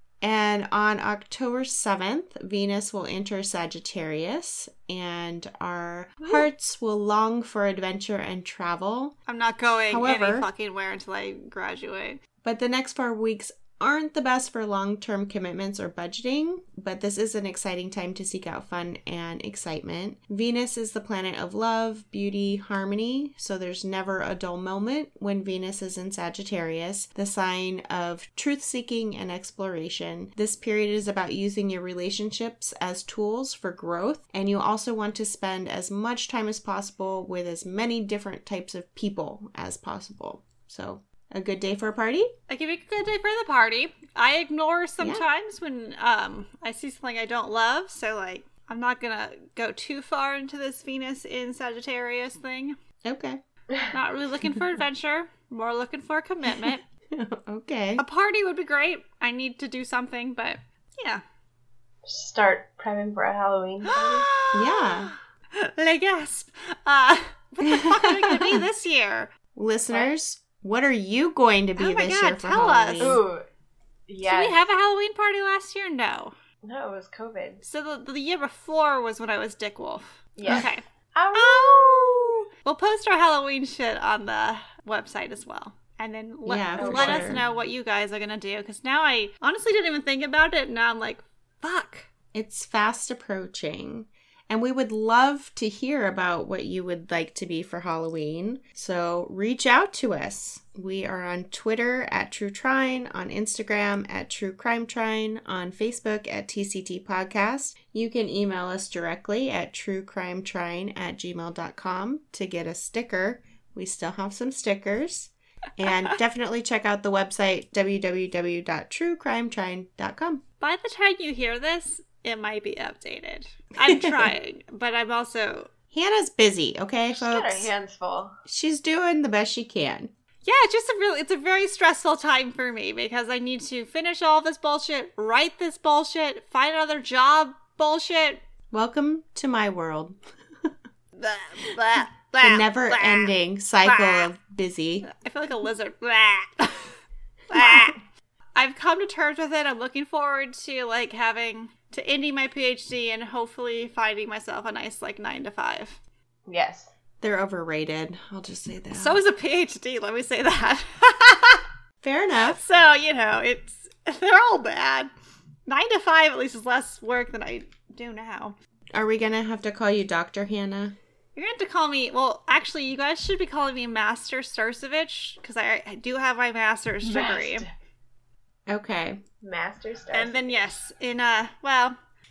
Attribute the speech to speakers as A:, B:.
A: And on October 7th, Venus will enter Sagittarius, and our hearts will long for adventure and travel.
B: I'm not going
A: However-
B: any fucking where until I graduate.
A: But the next four weeks aren't the best for long term commitments or budgeting, but this is an exciting time to seek out fun and excitement. Venus is the planet of love, beauty, harmony, so there's never a dull moment when Venus is in Sagittarius, the sign of truth seeking and exploration. This period is about using your relationships as tools for growth, and you also want to spend as much time as possible with as many different types of people as possible. So, a good day for a party?
B: I give it a good day for the party. I ignore sometimes when um I see something I don't love, so like I'm not gonna go too far into this Venus in Sagittarius thing.
A: Okay.
B: Not really looking for adventure, more looking for commitment.
A: okay.
B: a party would be great. I need to do something, but yeah.
C: Start prepping for a Halloween. party.
B: yeah.
A: Yeah.
B: Le gasp. Uh, what the fuck are we gonna be this year?
A: Listeners, what are you going to be
B: Oh my
A: this
B: God,
A: year for
B: tell us.
A: Halloween?
C: Ooh,
B: Did
C: yeah.
B: we have a Halloween party last year? No.
C: no, it was COVID.
B: So the, the year before was when I was Dick Wolf.
C: Yes.
B: Okay. Oh!
C: Ow.
B: We'll post our Halloween shit on the website as well. And then let,
A: Yeah,
C: for
B: let
C: sure.
B: us know what you guys are going to do. Because now I honestly didn't even think about it. Now I'm like, fuck.
A: It's fast approaching. And we would love to hear about what you would like to be for Halloween. So reach out to us. We are on Twitter at True Trine, on Instagram at True Crime Trine, on Facebook at TCT Podcast. You can email us directly at truecrimetrine at gmail.com to get a sticker. We still have some stickers. And definitely check out the website www.truecrimetrine.com.
B: By the time you hear this, it might be updated. I'm trying, but I'm also,
A: Hannah's busy, okay,
C: She's got her
A: folks?
C: hands full.
A: She's doing the best she can.
B: yeah, it's just a real, it's a very stressful time for me because I need to finish all this bullshit, write this bullshit, find another job bullshit.
A: Welcome to my world.
B: Blah, blah,
A: The
B: blah,
A: never
B: blah.
A: ending cycle
B: blah.
A: of busy.
B: I feel like a lizard. Blah. Blah. I've come to terms with it. I'm looking forward to like having to ending my PhD and hopefully finding myself a nice like nine to five.
C: Yes.
A: They're overrated. I'll just say that.
B: So is a PhD. Let me say that.
A: fair enough.
B: so you know, it's they're all bad. Nine to five at least is less work than I do now.
A: Are we gonna have to call you Doctor Hannah?
B: You're going to call me. Well, actually, you guys should be calling me Master Starsevich because I, I do have my master's degree.
C: Master,
A: Okay.
C: Master Star.
B: And then yes, in uh well,